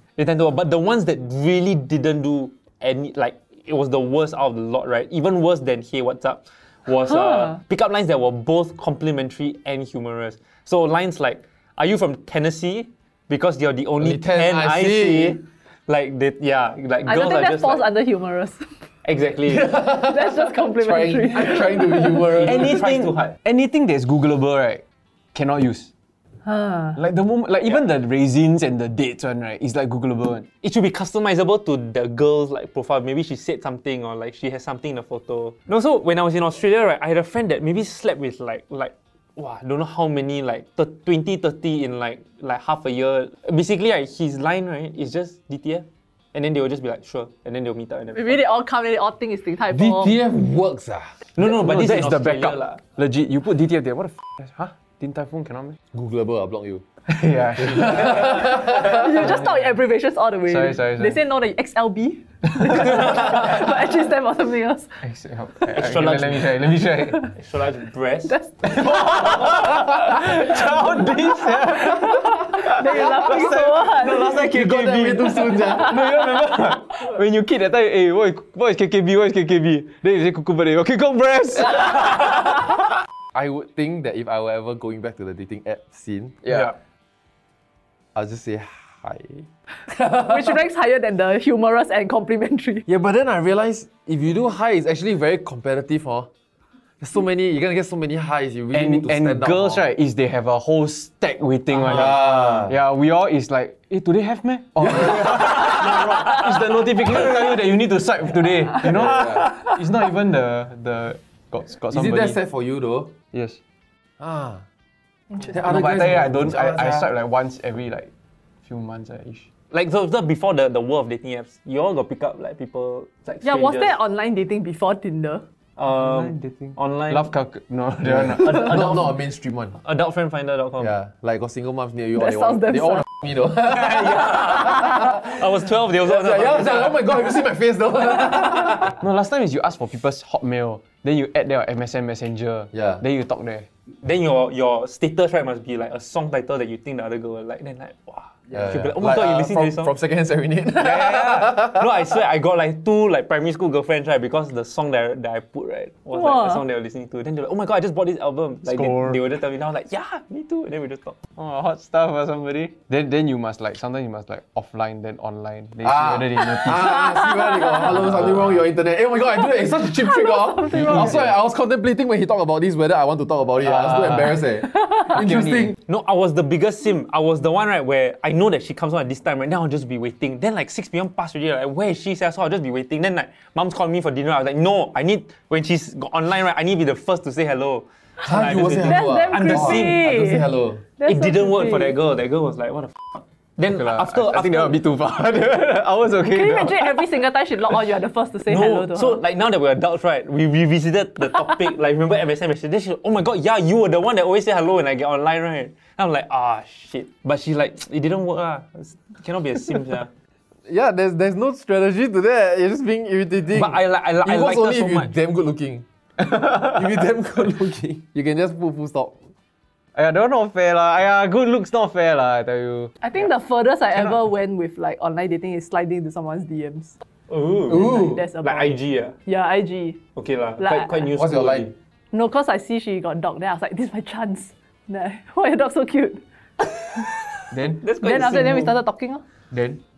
they tend to but the ones that really didn't do any like it was the worst out of the lot right even worse than hey what's up was uh, pickup lines that were both complimentary and humorous so lines like are you from tennessee because you're the only, Only 10 I see. see." Like they, yeah, like I girls don't think are that just falls like, under humorous. exactly. That's just complimentary. Trying, trying to be humorous. Tries anything, too hard. anything that's Googleable, right, cannot use. Like the moment, like even the raisins and the dates one, right, is like Googleable one. it should be customizable to the girl's like profile. Maybe she said something or like she has something in the photo. No, so when I was in Australia, right, I had a friend that maybe slept with like like wow, I don't know how many like th- 20, 30 in like like half a year. Basically, like, his line right is just DTF, and then they will just be like sure, and then they'll meet up and everything. Maybe they all come and they all think it's Ding Tai Fung. DTF works ah. No, no, but this that is is in the Australia backup. lah. Legit, you put DTF there. What the f? Huh? Din Tai Fung cannot meh? Googleable, I'll block you. yeah. You just talk in abbreviations all the way. Sorry, sorry, They say sorry. no, they XLB. but actually stand for something else. Extra large. oh, Let me try. Let me try. Extra large breast. That's, Childish. then you're laughing so hard. No, last time That way KKB. too soon, yeah. No, you don't remember? when you kid that time, hey, what is, what is KKB? What is KKB? Then you say kukubare. Okay, go breast. I would think that if I were ever going back to the dating app scene, Yeah. I'll just say hi. Which ranks higher than the humorous and complimentary. Yeah, but then I realized if you do hi, it's actually very competitive, huh? There's so many, you're gonna get so many highs. You really need And, to stand and out, girls, huh? right, is they have a whole stack waiting one. Ah. Yeah, we all is like, eh, do they have meh? Oh, no, wrong. It's the notification tell you that you need to swipe today. You know, it's not even the the got got Is it somebody. that sad for you though? yes. Ah. Interesting. No, but I tell you, I don't. I, I start swipe like once every like few months uh, ish. Like so, so before the, the world of dating apps, you all got pick up like people like Yeah, was there strangers, online dating before Tinder? um, dating. online Love calc. No, they are not. not, not a mainstream one. Um, adultfriendfinder.com. Yeah, like got single moms near you. That they sounds all, damn they all wanna me though. yeah, I was 12, they was all yeah, I was like, oh my god, have you seen my face though? no, last time is you ask for people's Hotmail, then you add their MSN Messenger. Yeah. Then you talk there. Then your your status right must be like a song title that you think the other girl will like. Then like, wow. Yeah, She'll be yeah. like, oh my god, you uh, listen from, to this song? From secondhand serenade. no, I swear, I got like two like primary school girlfriends right because the song that, I- that I put right was like Wah. the song they were listening to. Then they're like, oh my god, I just bought this album. Like Score. They, they would just tell me now like, yeah, me too. And then we just talk. Oh, hot stuff or somebody. Then then you must like sometimes you must like offline then online. Then Ah. see whether they notice. ah, see where they go. Hello, something wrong with your internet. Oh my god, I do that. It's such a cheap trick. Oh. Also, I was contemplating when he talked about this whether I want to talk about it. I was too embarrassed. Eh. Interesting. No, I was the biggest sim. I was the one right where I know that she comes on at this time. Right now, I'll just be waiting. Then like 6 p.m. passed already. Like where is she? So I'll just be waiting. Then like mom's calling me for dinner. I was like, no, I need when she's go- online right. I need to be the first to say hello. Huh, you will say That's hello. ah? damn I don't creepy. say- I don't say hello. That's it so didn't work for creepy. that girl. That girl was like, what the f? Then Okay lah, after, I, I think that after- would be too far. I was okay. Can you that one. imagine every single time she log on, you are the first to say hello to No, her? so like now that we're adults, right? We revisited the topic. like remember MSN message? Then she, oh my god, yeah, you were the one that always say hello when I get online, right? And I'm like, ah shit. But she like, it didn't work ah. It's- Cannot be a sim, yeah. Yeah, there's there's no strategy to that. You're just being irritating. But I like, I, li- I it like works her only so if you're much. damn good looking. if you're damn good looking, you can just put full stop. Aya, that one not fair lah. Aya, good looks not fair lah. I tell you. I think the furthest I ever went with like online dating is sliding into someone's DMs. Ooh. Ooh, That's about Like it. IG, yeah. Yeah, IG. Okay lah. Like- quite, quite new. what's your school line? No, cause I see she got dog. Then I was like, this is my chance. Then I- why your dog so cute? Then, That's quite Then after that, then we simple. started talking. lor. then.